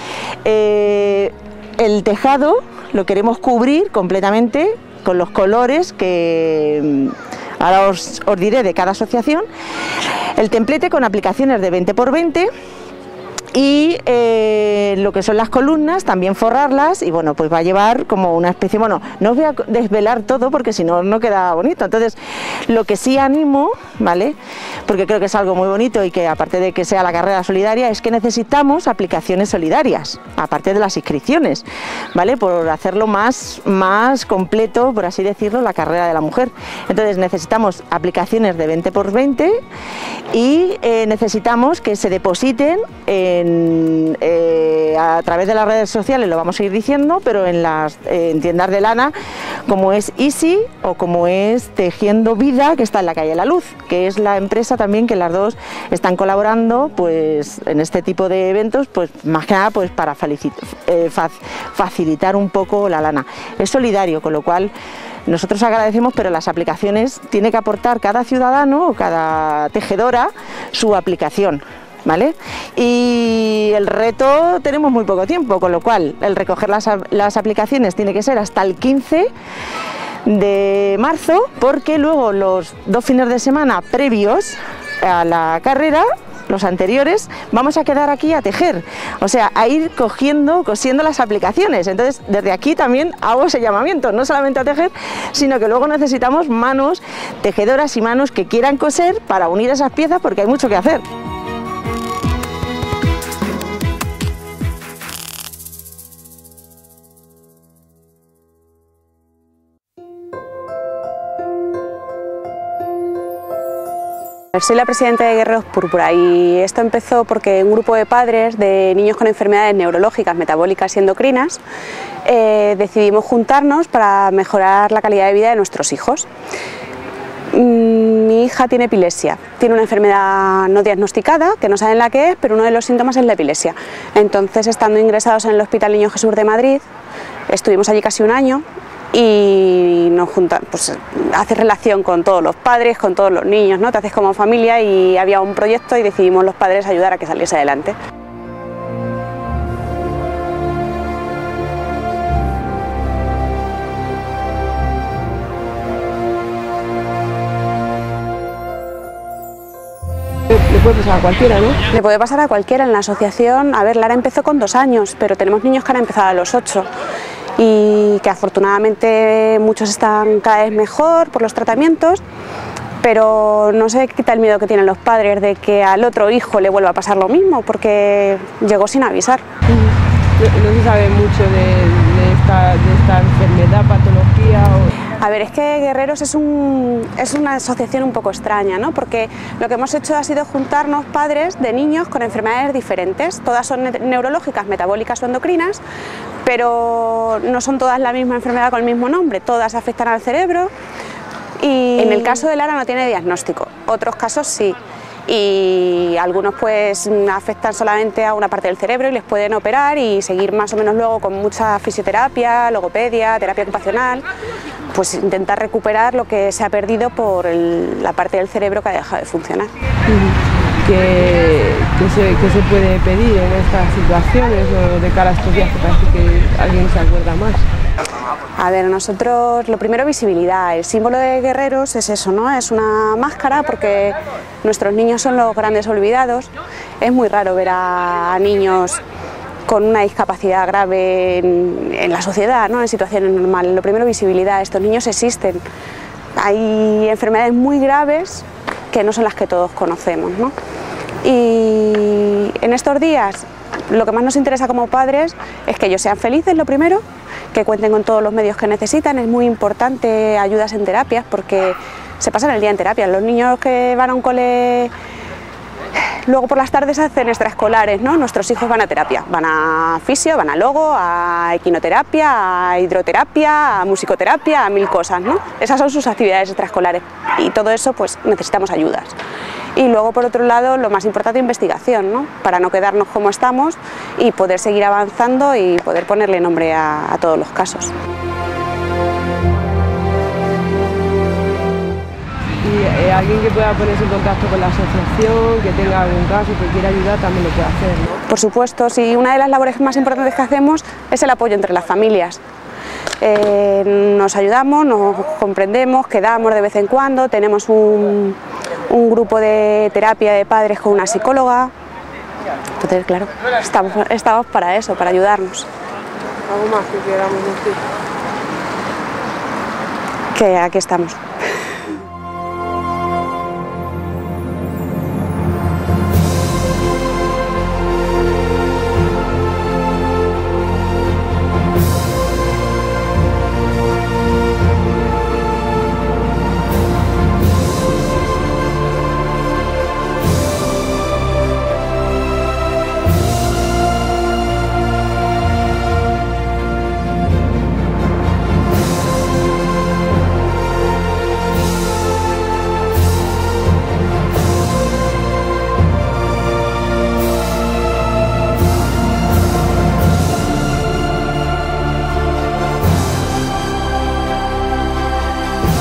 Eh, el tejado lo queremos cubrir completamente con los colores que mm, ahora os, os diré de cada asociación. El templete con aplicaciones de 20 x 20 y eh, lo que son las columnas también forrarlas y bueno pues va a llevar como una especie bueno no os voy a desvelar todo porque si no no queda bonito. Entonces lo que sí animo vale porque creo que es algo muy bonito y que aparte de que sea la carrera solidaria es que necesitamos aplicaciones solidarias aparte de las inscripciones vale por hacerlo más más completo por así decirlo la carrera de la mujer. Entonces necesitamos aplicaciones de 20 por 20 y eh, necesitamos que se depositen eh, a través de las redes sociales, lo vamos a ir diciendo, pero en las tiendas de lana, como es Easy o como es Tejiendo Vida, que está en la calle La Luz, que es la empresa también que las dos están colaborando pues, en este tipo de eventos, pues más que nada pues, para eh, facilitar un poco la lana. Es solidario, con lo cual nosotros agradecemos, pero las aplicaciones tiene que aportar cada ciudadano o cada tejedora su aplicación. ¿Vale? Y el reto tenemos muy poco tiempo, con lo cual el recoger las, las aplicaciones tiene que ser hasta el 15 de marzo, porque luego los dos fines de semana previos a la carrera los anteriores, vamos a quedar aquí a tejer, o sea, a ir cogiendo, cosiendo las aplicaciones. Entonces, desde aquí también hago ese llamamiento, no solamente a tejer, sino que luego necesitamos manos, tejedoras y manos que quieran coser para unir esas piezas porque hay mucho que hacer. Soy la presidenta de Guerreros Púrpura y esto empezó porque un grupo de padres de niños con enfermedades neurológicas, metabólicas y endocrinas eh, decidimos juntarnos para mejorar la calidad de vida de nuestros hijos. Mm, mi hija tiene epilepsia, tiene una enfermedad no diagnosticada, que no saben la que es, pero uno de los síntomas es la epilepsia. Entonces, estando ingresados en el Hospital Niño Jesús de Madrid, estuvimos allí casi un año y nos juntan, pues haces relación con todos los padres, con todos los niños, ¿no? Te haces como familia y había un proyecto y decidimos los padres ayudar a que saliese adelante. Le puede pasar a cualquiera, ¿no? Le puede pasar a cualquiera en la asociación. A ver, Lara empezó con dos años, pero tenemos niños que han empezado a los ocho y que afortunadamente muchos están cada vez mejor por los tratamientos, pero no se quita el miedo que tienen los padres de que al otro hijo le vuelva a pasar lo mismo, porque llegó sin avisar. No, se sabe mucho de, esta, enfermedad, patología. A ver, es que Guerreros es, un, es una asociación un poco extraña, ¿no? porque lo que hemos hecho ha sido juntarnos padres de niños con enfermedades diferentes, todas son neurológicas, metabólicas o endocrinas, pero no son todas la misma enfermedad con el mismo nombre, todas afectan al cerebro y en el caso de Lara no tiene diagnóstico, otros casos sí y algunos pues afectan solamente a una parte del cerebro y les pueden operar y seguir más o menos luego con mucha fisioterapia, logopedia, terapia ocupacional, pues intentar recuperar lo que se ha perdido por la parte del cerebro que ha dejado de funcionar. ¿Qué, se, puede pedir en estas situaciones o de cara a estos días que parece que alguien se acuerda más? A ver, nosotros lo primero visibilidad, el símbolo de guerreros es eso, ¿no? Es una máscara porque nuestros niños son los grandes olvidados. Es muy raro ver a, niños con una discapacidad grave en, la sociedad, ¿no? en situaciones normales. Lo primero, visibilidad. Estos niños existen. Hay enfermedades muy graves que no son las que todos conocemos. ¿no? Y en estos días lo que más nos interesa como padres es que ellos sean felices, lo primero, que cuenten con todos los medios que necesitan. Es muy importante ayudas en terapias porque se pasan el día en terapia. Los niños que van a un cole Luego por las tardes hacen extraescolares, ¿no? Nuestros hijos van a terapia, van a fisio, van a logo, a equinoterapia, a hidroterapia, a musicoterapia, a mil cosas, ¿no? Esas son sus actividades extraescolares y todo eso pues necesitamos ayudas. Y luego por otro lado lo más importante investigación, ¿no? Para no quedarnos como estamos y poder seguir avanzando y poder ponerle nombre a todos los casos. y eh, alguien que pueda ponerse en contacto con la asociación, que tenga algún caso, que quiera ayudar, también lo puede hacer. Por supuesto, sí, una de las labores más importantes que hacemos es el apoyo entre las familias. Eh, nos ayudamos, nos comprendemos, quedamos de vez en cuando, tenemos un, grupo de terapia de padres con una psicóloga. Entonces, claro, estamos, estamos para eso, para ayudarnos. ¿Algo más que queramos decir? Que aquí estamos.